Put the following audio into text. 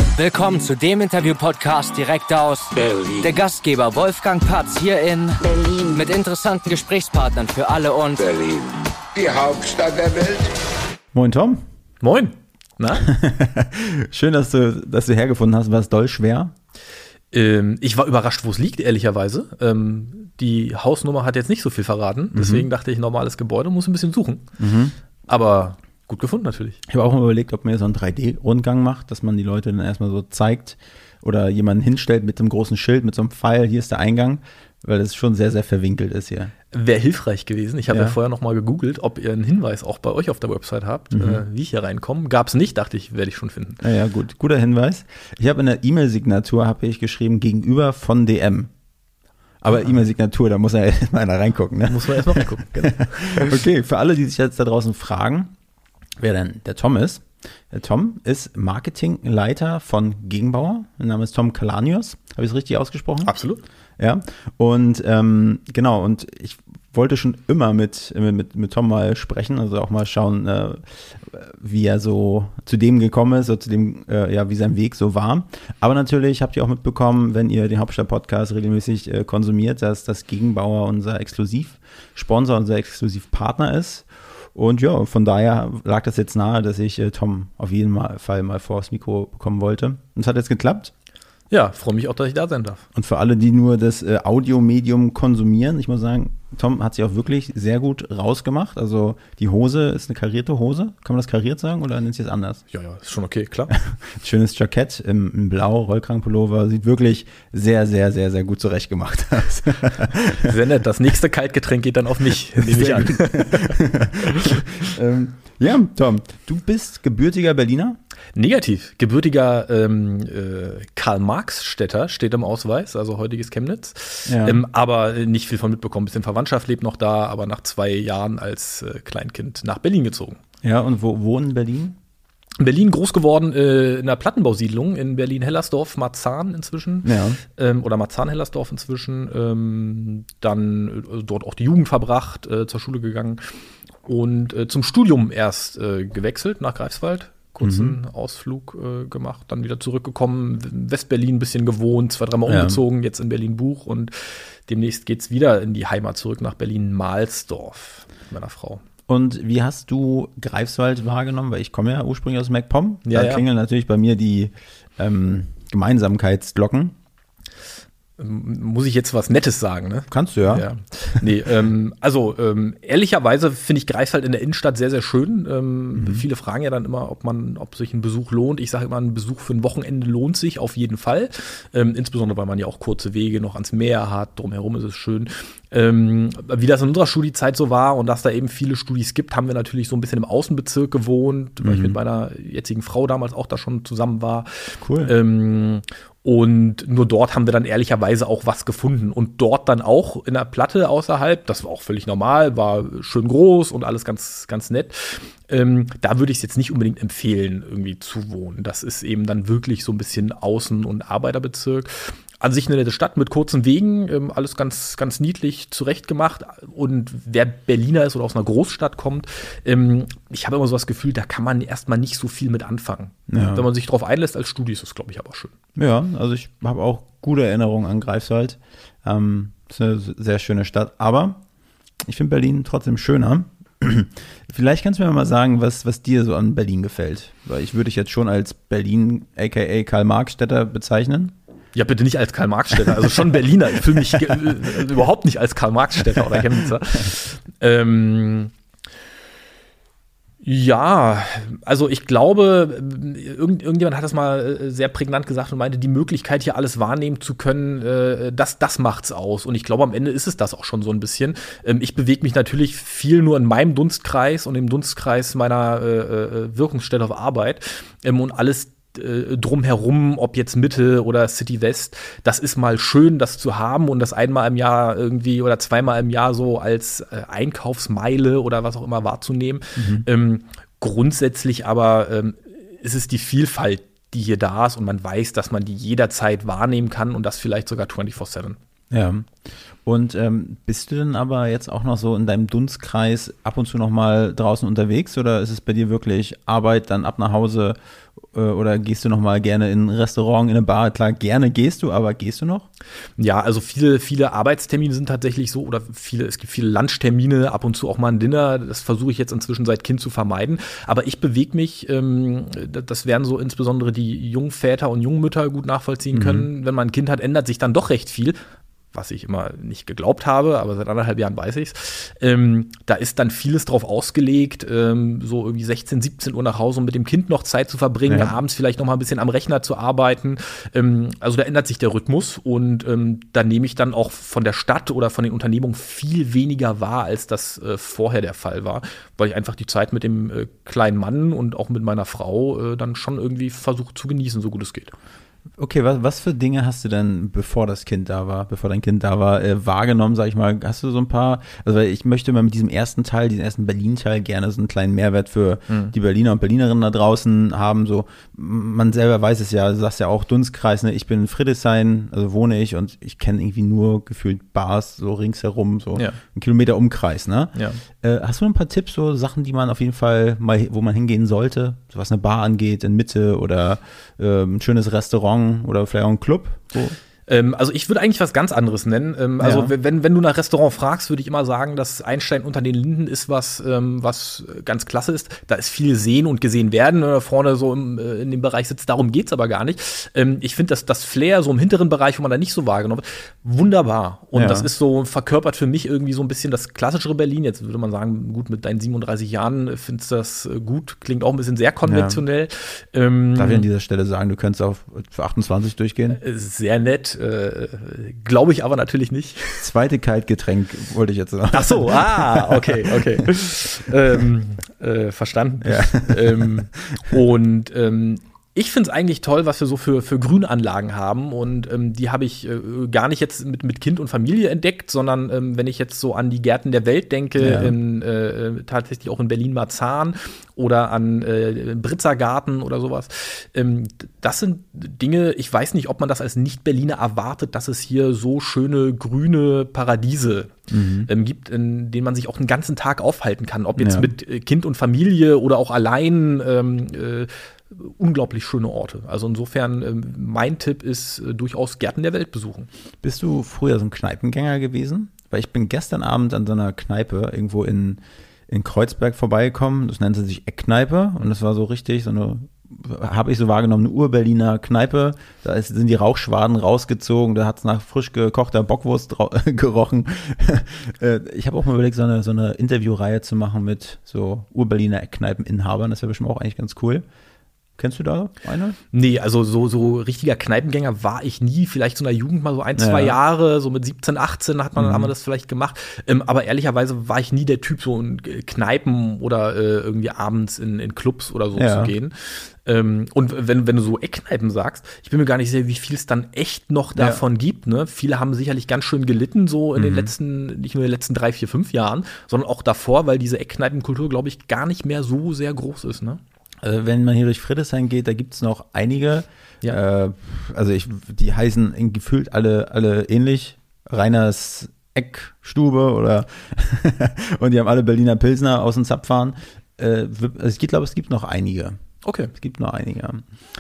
Willkommen zu dem Interview-Podcast direkt aus Berlin. der Gastgeber Wolfgang Patz hier in Berlin. mit interessanten Gesprächspartnern für alle und Berlin. Die Hauptstadt der Welt. Moin Tom. Moin. Na? Schön, dass du, dass du hergefunden hast. War es doll schwer? ähm, ich war überrascht, wo es liegt, ehrlicherweise. Ähm, die Hausnummer hat jetzt nicht so viel verraten. Deswegen dachte ich, normales Gebäude, muss ein bisschen suchen. Aber gut gefunden natürlich. Ich habe auch mal überlegt, ob man so einen 3D-Rundgang macht, dass man die Leute dann erstmal so zeigt oder jemanden hinstellt mit einem großen Schild, mit so einem Pfeil, hier ist der Eingang, weil das schon sehr, sehr verwinkelt ist hier. Wäre hilfreich gewesen. Ich habe ja. Ja. vorher noch mal gegoogelt, ob ihr einen Hinweis auch bei euch auf der Website habt, äh, wie ich hier reinkomme. Gab es nicht, dachte ich, werde ich schon finden. Naja, gut, guter Hinweis. Ich habe in der E-Mail-Signatur habe ich geschrieben, gegenüber von DM. Aber E-Mail-Signatur, da muss ja mal einer reingucken, ne? Muss man erst mal reingucken. genau. Okay, für alle, die sich jetzt da draußen fragen, wer denn der Tom ist. Der Tom ist Marketingleiter von Gegenbauer. Mein Name ist Tom Kalanios. Habe ich es richtig ausgesprochen? Absolut. Ja. Und ähm, genau, und ich wollte schon immer mit, mit, mit Tom mal sprechen, also auch mal schauen, äh, wie er so zu dem gekommen ist, so zu dem, äh, ja, wie sein Weg so war. Aber natürlich habt ihr auch mitbekommen, wenn ihr den Hauptstadt-Podcast regelmäßig äh, konsumiert, dass das Gegenbauer unser Exklusivsponsor, unser Exklusivpartner ist. Und ja, von daher lag das jetzt nahe, dass ich äh, Tom auf jeden Fall mal vors Mikro bekommen wollte. Und es hat jetzt geklappt. Ja, freue mich auch, dass ich da sein darf. Und für alle, die nur das äh, Audiomedium konsumieren, ich muss sagen, Tom hat sich auch wirklich sehr gut rausgemacht. Also die Hose ist eine karierte Hose. Kann man das kariert sagen oder nennt sich das anders? Ja, ja, ist schon okay, klar. Schönes Jackett im, im Blau, Rollkragenpullover. Sieht wirklich sehr, sehr, sehr, sehr gut zurechtgemacht aus. Sehr nett. Das nächste Kaltgetränk geht dann auf mich, nehme ich an. ähm, ja, Tom, du bist gebürtiger Berliner. Negativ. Gebürtiger ähm, äh, Karl-Marx-Städter steht im Ausweis, also heutiges Chemnitz. Ja. Ähm, aber nicht viel von mitbekommen. Bisschen Verwandtschaft lebt noch da, aber nach zwei Jahren als äh, Kleinkind nach Berlin gezogen. Ja, und wo wohnen in Berlin? In Berlin groß geworden äh, in einer Plattenbausiedlung in Berlin-Hellersdorf, Marzahn inzwischen. Ja. Ähm, oder Marzahn-Hellersdorf inzwischen. Ähm, dann äh, dort auch die Jugend verbracht, äh, zur Schule gegangen und äh, zum Studium erst äh, gewechselt nach Greifswald. Kurzen Ausflug äh, gemacht, dann wieder zurückgekommen, in Westberlin ein bisschen gewohnt, zwei, dreimal Ja. umgezogen, jetzt in Berlin-Buch und demnächst geht's wieder in die Heimat zurück nach Berlin-Mahlsdorf mit meiner Frau. Und wie hast du Greifswald wahrgenommen? Weil ich komme ja ursprünglich aus MacPom. Ja, da ja. klingeln natürlich bei mir die ähm, Gemeinsamkeitsglocken. Ähm, Muss ich jetzt was Nettes sagen, ne? Kannst du ja. Ja. Nee, ähm, also ähm, ehrlicherweise finde ich Greifswald in der Innenstadt sehr, sehr schön. Ähm, Viele fragen ja dann immer, ob man, ob sich ein Besuch lohnt. Ich sage immer, ein Besuch für ein Wochenende lohnt sich auf jeden Fall. Ähm, insbesondere, weil man ja auch kurze Wege noch ans Meer hat. Drumherum ist es schön. Ähm, wie das in unserer Studiezeit so war und dass da eben viele Studis gibt, haben wir natürlich so ein bisschen im Außenbezirk gewohnt, weil ich mit meiner jetzigen Frau damals auch da schon zusammen war. Cool. Und nur dort haben wir dann ehrlicherweise auch was gefunden. Und dort dann auch in der Platte außerhalb, das war auch völlig normal, war schön groß und alles ganz, ganz nett. Ähm, da würde ich es jetzt nicht unbedingt empfehlen, irgendwie zu wohnen. Das ist eben dann wirklich so ein bisschen Außen- und Arbeiterbezirk. An sich eine nette Stadt mit kurzen Wegen, ähm, alles ganz, ganz niedlich zurechtgemacht. Und wer Berliner ist oder aus einer Großstadt kommt, ähm, ich habe immer so das Gefühl, da kann man erstmal nicht so viel mit anfangen. Ja. Wenn man sich darauf einlässt als Studi, ist das, glaube ich, aber schön. Ja, also ich habe auch gute Erinnerungen an Greifswald. Ähm, ist eine sehr schöne Stadt, aber ich finde Berlin trotzdem schöner. Vielleicht kannst du mir mal sagen, was, was dir so an Berlin gefällt. Weil ich würde dich jetzt schon als Berlin, aka Karl-Marx-Städter bezeichnen. Ja, bitte nicht als Karl-Marx-Städter, also schon Berliner. Ich fühle mich überhaupt nicht als Karl-Marx-Städter oder Chemnitzer. Ähm, ja, also ich glaube, irgend, irgendjemand hat das mal äh, sehr prägnant gesagt und meinte, die Möglichkeit, hier alles wahrnehmen zu können, äh, das, das macht's aus. Und ich glaube, am Ende ist es das auch schon so ein bisschen. Ähm, ich bewege mich natürlich viel nur in meinem Dunstkreis und im Dunstkreis meiner äh, äh, Wirkungsstelle auf Arbeit. Ähm, und alles äh, drumherum, ob jetzt Mitte oder City West, das ist mal schön, das zu haben und das einmal im Jahr irgendwie oder zweimal im Jahr so als äh, Einkaufsmeile oder was auch immer wahrzunehmen. Ähm, grundsätzlich aber ähm, ist es die Vielfalt, die hier da ist und man weiß, dass man die jederzeit wahrnehmen kann und das vielleicht sogar 24-7. Ja. Und ähm, bist du denn aber jetzt auch noch so in deinem Dunstkreis ab und zu noch mal draußen unterwegs oder ist es bei dir wirklich Arbeit, dann ab nach Hause oder gehst du noch mal gerne in ein Restaurant, in eine Bar? Klar, gerne gehst du, aber gehst du noch? Ja, also viele, viele Arbeitstermine sind tatsächlich so oder viele, es gibt viele Lunchtermine, ab und zu auch mal ein Dinner. Das versuche ich jetzt inzwischen seit Kind zu vermeiden. Aber ich bewege mich, ähm, das werden so insbesondere die Jungväter und Jungmütter gut nachvollziehen können. Mhm. Wenn man ein Kind hat, ändert sich dann doch recht viel was ich immer nicht geglaubt habe, aber seit anderthalb Jahren weiß ich es. Ähm, da ist dann vieles drauf ausgelegt, ähm, so irgendwie 16, 17 Uhr nach Hause, um mit dem Kind noch Zeit zu verbringen, ja. abends vielleicht noch mal ein bisschen am Rechner zu arbeiten. Ähm, also da ändert sich der Rhythmus und ähm, da nehme ich dann auch von der Stadt oder von den Unternehmungen viel weniger wahr, als das äh, vorher der Fall war, weil ich einfach die Zeit mit dem äh, kleinen Mann und auch mit meiner Frau äh, dann schon irgendwie versuche zu genießen, so gut es geht. Okay, was, was für Dinge hast du denn, bevor das Kind da war, bevor dein Kind da war, äh, wahrgenommen, sag ich mal? Hast du so ein paar, also ich möchte mal mit diesem ersten Teil, diesem ersten Berlin-Teil gerne so einen kleinen Mehrwert für mhm. die Berliner und Berlinerinnen da draußen haben. So, man selber weiß es ja, du sagst ja auch Dunstkreis, ne? Ich bin in Friedrichshain, also wohne ich und ich kenne irgendwie nur gefühlt Bars so ringsherum, so ja. ein Kilometer Umkreis, ne? Ja. Äh, hast du ein paar Tipps, so Sachen, die man auf jeden Fall mal, wo man hingehen sollte, so was eine Bar angeht, in Mitte oder äh, ein schönes Restaurant oder vielleicht auch ein Club? So? Ähm, also ich würde eigentlich was ganz anderes nennen. Ähm, also ja. wenn, wenn du nach Restaurant fragst, würde ich immer sagen, dass Einstein unter den Linden ist was, ähm, was ganz klasse ist. Da ist viel sehen und gesehen werden. Da vorne so im, äh, in dem Bereich sitzt, darum geht es aber gar nicht. Ähm, ich finde, dass das Flair so im hinteren Bereich, wo man da nicht so wahrgenommen wird, wunderbar. Und ja. das ist so, verkörpert für mich irgendwie so ein bisschen das klassischere Berlin. Jetzt würde man sagen, gut, mit deinen 37 Jahren findest du das äh, gut. Klingt auch ein bisschen sehr konventionell. Ja. Ähm, Darf ich an dieser Stelle sagen, du könntest auf 28 durchgehen? Äh, sehr nett äh, Glaube ich aber natürlich nicht. Zweite Kaltgetränk wollte ich jetzt sagen. Ach so, ah, okay, okay. ähm, äh, verstanden. Ja. Ähm, und ähm, ich finde es eigentlich toll, was wir so für, für Grünanlagen haben. Und ähm, die habe ich äh, gar nicht jetzt mit, mit Kind und Familie entdeckt, sondern ähm, wenn ich jetzt so an die Gärten der Welt denke, ja. in, äh, tatsächlich auch in Berlin-Marzahn oder an äh, Britzergarten oder sowas. Ähm, das sind Dinge, ich weiß nicht, ob man das als Nicht-Berliner erwartet, dass es hier so schöne grüne Paradiese mhm. ähm, gibt, in denen man sich auch einen ganzen Tag aufhalten kann. Ob jetzt ja. mit äh, Kind und Familie oder auch allein. Ähm, äh, unglaublich schöne Orte. Also insofern, äh, mein Tipp ist äh, durchaus Gärten der Welt besuchen. Bist du früher so ein Kneipengänger gewesen? Weil ich bin gestern Abend an so einer Kneipe irgendwo in, in Kreuzberg vorbeigekommen. Das nannte sich Eckkneipe und das war so richtig so eine habe ich so wahrgenommen, eine Ur-Berliner Kneipe. Da ist, sind die Rauchschwaden rausgezogen, da hat es nach frisch gekochter Bockwurst gerochen. Äh, ich habe auch mal überlegt, so eine, so eine Interviewreihe zu machen mit so Ur-Berliner Eckkneipeninhabern. Das wäre bestimmt auch eigentlich ganz cool. Kennst du da eine? Nee, also so, so richtiger Kneipengänger war ich nie. Vielleicht so in der Jugend mal so ein, zwei ja. Jahre, so mit 17, 18 hat man, mhm. haben wir das vielleicht gemacht. Ähm, aber ehrlicherweise war ich nie der Typ, so in Kneipen oder äh, irgendwie abends in, in Clubs oder so ja. zu gehen. Ähm, und wenn, wenn du so Eckkneipen sagst, ich bin mir gar nicht sicher, wie viel es dann echt noch davon ja. gibt. Ne? Viele haben sicherlich ganz schön gelitten, so in mhm. den letzten, nicht nur in den letzten drei, vier, fünf Jahren, sondern auch davor, weil diese Eckkneipenkultur, glaube ich, gar nicht mehr so sehr groß ist. Ne? Also wenn man hier durch Friedrichshain geht, da gibt es noch einige. Ja. Äh, also ich, die heißen gefühlt alle, alle ähnlich. Reiners Eckstube oder und die haben alle Berliner Pilsner aus dem Zapfahren. Äh, also ich glaube, es gibt noch einige. Okay. Es gibt noch einige.